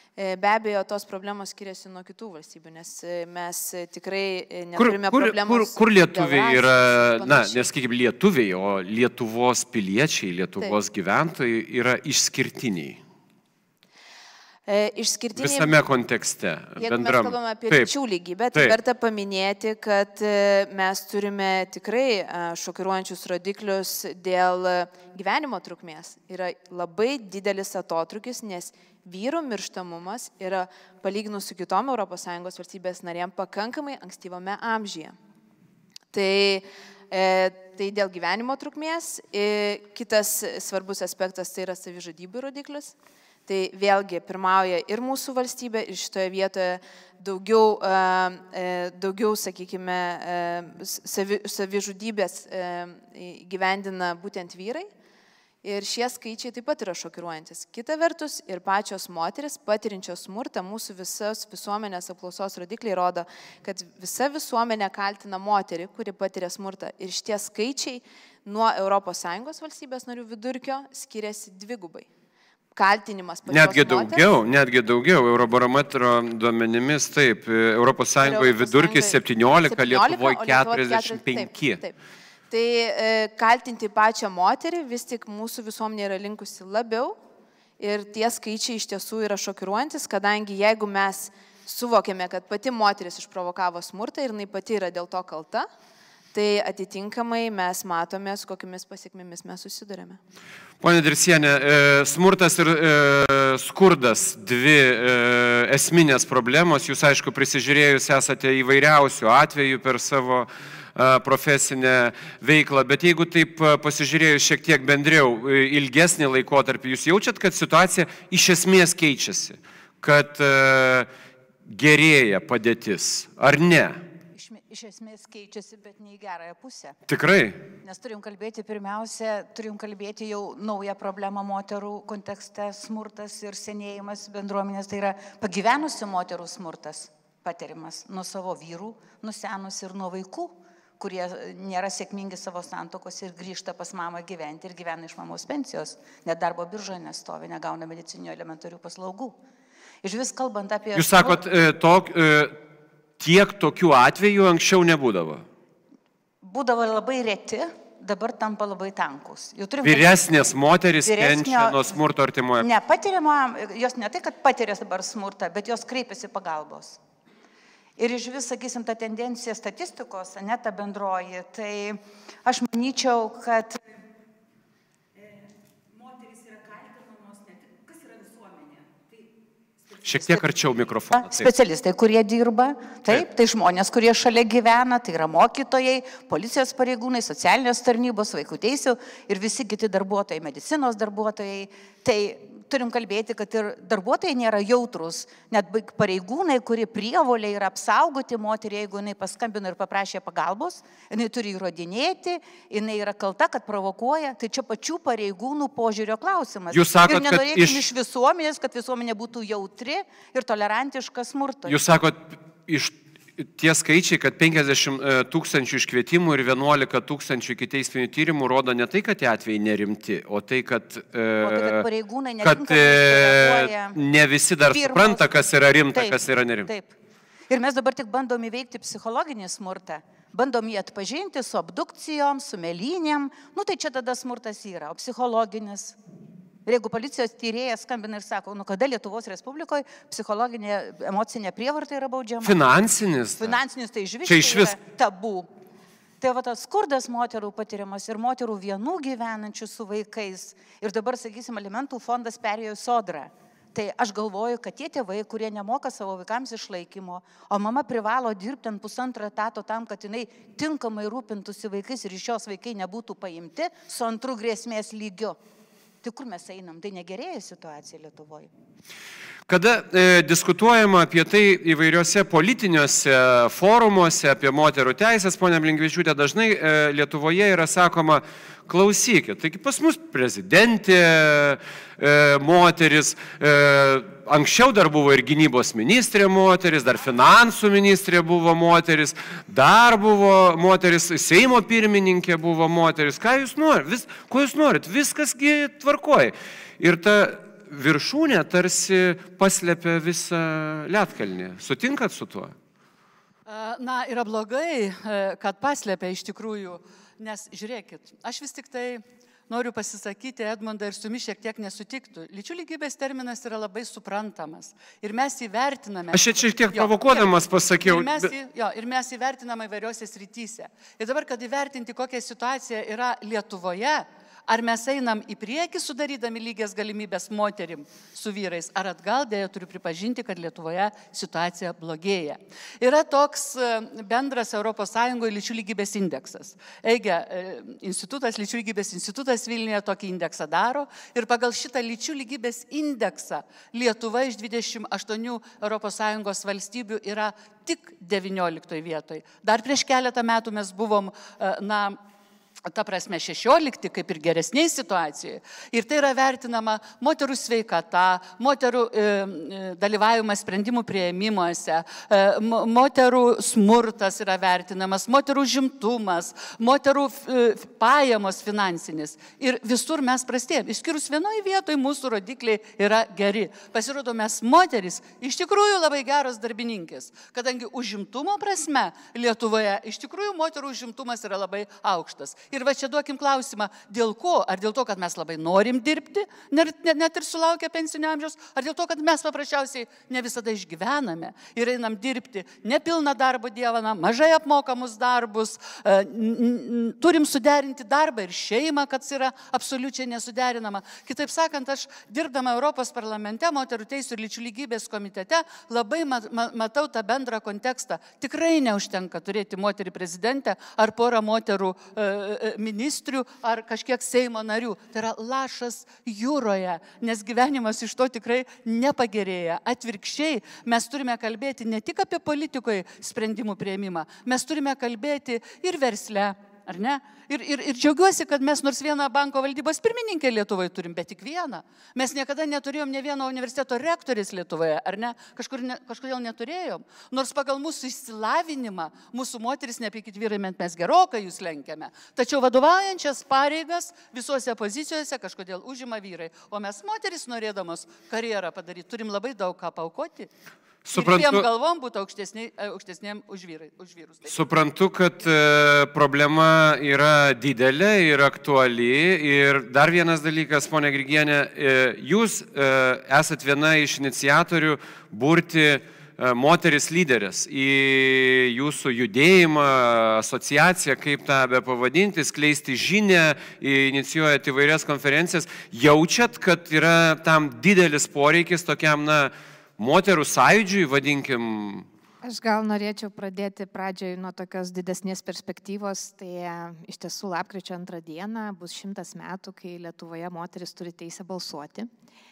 E, be abejo, tos problemos skiriasi nuo kitų valstybių, nes e, mes tikrai e, neturime kur, kur, problemos. Kur, kur lietuviai yra, na, neskaikim lietuviai, o Lietuvos piliečiai, Lietuvos Taip. gyventojai yra išskirtiniai. E, išskirtiniai. Visame kontekste. Jeigu bendram. mes kalbame apie lyčių lygybę, tai Taip. verta paminėti, kad e, mes turime tikrai e, šokiruojančius rodiklius dėl gyvenimo trukmės. Yra labai didelis atotrukis, nes vyrų mirštamumas yra palyginus su kitom ES valstybės narėm pakankamai ankstyvame amžyje. Tai Tai dėl gyvenimo trukmės. Kitas svarbus aspektas tai yra savižudybių rodiklis. Tai vėlgi pirmauja ir mūsų valstybė, ir šitoje vietoje daugiau, daugiau sakykime, savi, savižudybės gyvendina būtent vyrai. Ir šie skaičiai taip pat yra šokiruojantis. Kita vertus, ir pačios moteris patirinčios smurtą, mūsų visos visuomenės apklausos rodikliai rodo, kad visa visuomenė kaltina moterį, kuri patiria smurtą. Ir šitie skaičiai nuo ES valstybės narių vidurkio skiriasi dvigubai kaltinimas. Netgi daugiau, moters. netgi daugiau. Eurobarometro duomenimis taip, ES vidurkis 17, 17 Lietuvoje 45. Taip, taip. Tai e, kaltinti pačią moterį vis tik mūsų visuomenė yra linkusi labiau ir tie skaičiai iš tiesų yra šokiruojantis, kadangi jeigu mes suvokėme, kad pati moteris išprovokavo smurtą ir jinai pati yra dėl to kalta, tai atitinkamai mes matome, su kokiamis pasiekmėmis mes susidurėme. Pone Dirsienė, e, smurtas ir e, skurdas - dvi e, esminės problemos. Jūs, aišku, prisižiūrėjus esate įvairiausių atvejų per savo profesinę veiklą, bet jeigu taip pasižiūrėjus šiek tiek bendriau, ilgesnį laikotarpį, jūs jaučiat, kad situacija iš esmės keičiasi, kad gerėja padėtis, ar ne? Iš esmės keičiasi, bet ne į gerąją pusę. Tikrai. Nes turim kalbėti pirmiausia, turim kalbėti jau naują problemą moterų kontekste - smurtas ir senėjimas bendruomenės, tai yra pagyvenusių moterų smurtas patiriamas nuo savo vyrų, nusenus ir nuo vaikų kurie nėra sėkmingi savo santokos ir grįžta pas mamą gyventi ir gyvena iš mamos pensijos, net darbo biržoje nestovi, negauna medicininių elementarių paslaugų. Iš vis kalbant apie... Jūs sakot, e, tok, e, tiek tokių atvejų anksčiau nebūdavo? Būdavo labai reti, dabar tampa labai tankus. Vyresnės moteris kenčia nuo smurto artimoje. Ne, patiriama, jos ne tai, kad patiria dabar smurtą, bet jos kreipiasi pagalbos. Ir iš vis, sakysim, ta tendencija statistikos, ne ta bendroji, tai aš manyčiau, kad Šiek tiek arčiau mikrofoną. Taip. Specialistai, kurie dirba, taip, taip, tai žmonės, kurie šalia gyvena, tai yra mokytojai, policijos pareigūnai, socialinės tarnybos, vaikų teisų ir visi kiti darbuotojai, medicinos darbuotojai. Tai turim kalbėti, kad ir darbuotojai nėra jautrus, net pareigūnai, kurie prievolė yra apsaugoti moterį, jeigu jinai paskambino ir paprašė pagalbos, jinai turi įrodinėti, jinai yra kalta, kad provokuoja, tai čia pačių pareigūnų požiūrio klausimas. Jūs sakote, ir nenorėtume iš... iš visuomenės, kad visuomenė būtų jautri ir tolerantiška smurtui. Jūs sakote, iš tie skaičiai, kad 50 e, tūkstančių iškvietimų ir 11 tūkstančių iki teisminių tyrimų rodo ne tai, kad tie atvejai nerimti, o tai, kad, e, o tai, kad pareigūnai kad e, ne visi dar pirmos, supranta, kas yra rimta, taip, kas yra nerimta. Taip. Ir mes dabar tik bandom įveikti psichologinį smurtą. Bandom jį atpažinti su abdukcijom, su melynėm. Nu tai čia tada smurtas yra, o psichologinis. Ir jeigu policijos tyrėjas skambina ir sako, nu kada Lietuvos Respublikoje psichologinė emocinė prievarta yra baudžiama? Finansinis. Finansinis tai iš vis. Čia iš vis. Tabu. Tai va tas skurdas moterų patiriamas ir moterų vienų gyvenančių su vaikais. Ir dabar, sakysim, alimentų fondas perėjo į sodrą. Tai aš galvoju, kad tie tėvai, kurie nemoka savo vaikams išlaikymo, o mama privalo dirbti ant pusantro etato tam, kad jinai tinkamai rūpintųsi vaikais ir iš jos vaikai nebūtų paimti su antru grėsmės lygiu. Tai kur mes einam? Tai negerėja situacija Lietuvoje. Kada e, diskutuojama apie tai įvairiuose politiniuose forumuose, apie moterų teisės, ponia Blinkvičiūtė, dažnai e, Lietuvoje yra sakoma, klausykit, taigi pas mus prezidentė, e, moteris, e, anksčiau dar buvo ir gynybos ministrė moteris, dar finansų ministrė buvo moteris, dar buvo moteris, Seimo pirmininkė buvo moteris. Ką jūs norite? Vis, ko jūs norit? Viskasgi tvarkoja. Ir ta viršūnė tarsi paslėpia visą lietkalnį. Sutinkat su tuo? Na, yra blogai, e, kad paslėpia iš tikrųjų, nes žiūrėkit, aš vis tik tai noriu pasisakyti, Edmondą ir su jumis šiek tiek nesutiktų. Lyčių lygybės terminas yra labai suprantamas ir mes įvertiname. Aš čia šiek tiek provokuodamas pasakiau. Ir mes, į, jo, ir mes įvertiname įvairiose srityse. Ir dabar, kad įvertinti, kokia situacija yra Lietuvoje, Ar mes einam į priekį sudarydami lygias galimybės moterim su vyrais, ar atgal dėja turiu pripažinti, kad Lietuvoje situacija blogėja. Yra toks e, bendras ES lyčių lygybės indeksas. Eigia, e, institutas, lyčių lygybės institutas Vilniuje tokį indeksą daro ir pagal šitą lyčių lygybės indeksą Lietuva iš 28 ES valstybių yra tik 19 vietoje. Dar prieš keletą metų mes buvom, e, na, ta prasme, 16 kaip ir geresniai situacijoje. Ir tai yra vertinama moterų sveikata, moterų e, e dalyvavimas sprendimų prieimimuose, e, moterų smurtas yra vertinamas, moterų žimtumas, moterų e, pajamos finansinis. Ir visur mes prastėjame. Išskyrus vienoje vietoje mūsų rodikliai yra geri. Pasirodo, mes moteris iš tikrųjų labai geros darbininkės, kadangi užimtumo prasme Lietuvoje iš tikrųjų moterų užimtumas yra labai aukštas. Ir va čia duokim klausimą, dėl ko? Ar dėl to, kad mes labai norim dirbti, net, net ir sulaukę pensinio amžiaus, ar dėl to, kad mes paprasčiausiai ne visada išgyvename ir einam dirbti nepilną darbo dieną, mažai apmokamus darbus, e, turim suderinti darbą ir šeimą, kad yra absoliučiai nesuderinama. Kitaip sakant, aš dirbdama Europos parlamente, moterų teisų ir lyčių lygybės komitete, labai matau tą bendrą kontekstą. Tikrai neužtenka turėti moterį prezidentę ar porą moterų E, ministrių ar kažkiek Seimo narių. Tai yra lašas jūroje, nes gyvenimas iš to tikrai nepagerėja. Atvirkščiai, mes turime kalbėti ne tik apie politikoje sprendimų prieimimą, mes turime kalbėti ir versle, ar ne? Ir, ir, ir džiaugiuosi, kad mes nors vieną banko valdybos pirmininkę Lietuvoje turim, bet tik vieną. Mes niekada neturėjom ne vieno universiteto rektorės Lietuvoje, ar ne? Kažkur ne, kažkodėl neturėjom. Nors pagal mūsų išsilavinimą, mūsų moteris, nepykit vyrai, mes gerokai jūs lenkiame. Tačiau vadovaujančias pareigas visose pozicijose kažkodėl užima vyrai. O mes moteris norėdamos karjerą padaryti, turim labai daug ką paukoti. Suprantu, ir galvom būtų aukštesnė, aukštesnėm už, vyrai, už vyrus. Taip. Suprantu, kad e, problema yra didelė ir aktuali. Ir dar vienas dalykas, ponia Grigienė, e, jūs e, esat viena iš iniciatorių burti e, moteris lyderės į jūsų judėjimą, asociaciją, kaip tą be pavadinti, skleisti žinę, inicijuojate įvairias konferencijas. Jaučiat, kad yra tam didelis poreikis tokiam, na, moterų sąjūdžiui, vadinkim, Aš gal norėčiau pradėti pradžioj nuo tokios didesnės perspektyvos. Tai e, iš tiesų lapkričio antrą dieną bus šimtas metų, kai Lietuvoje moteris turi teisę balsuoti.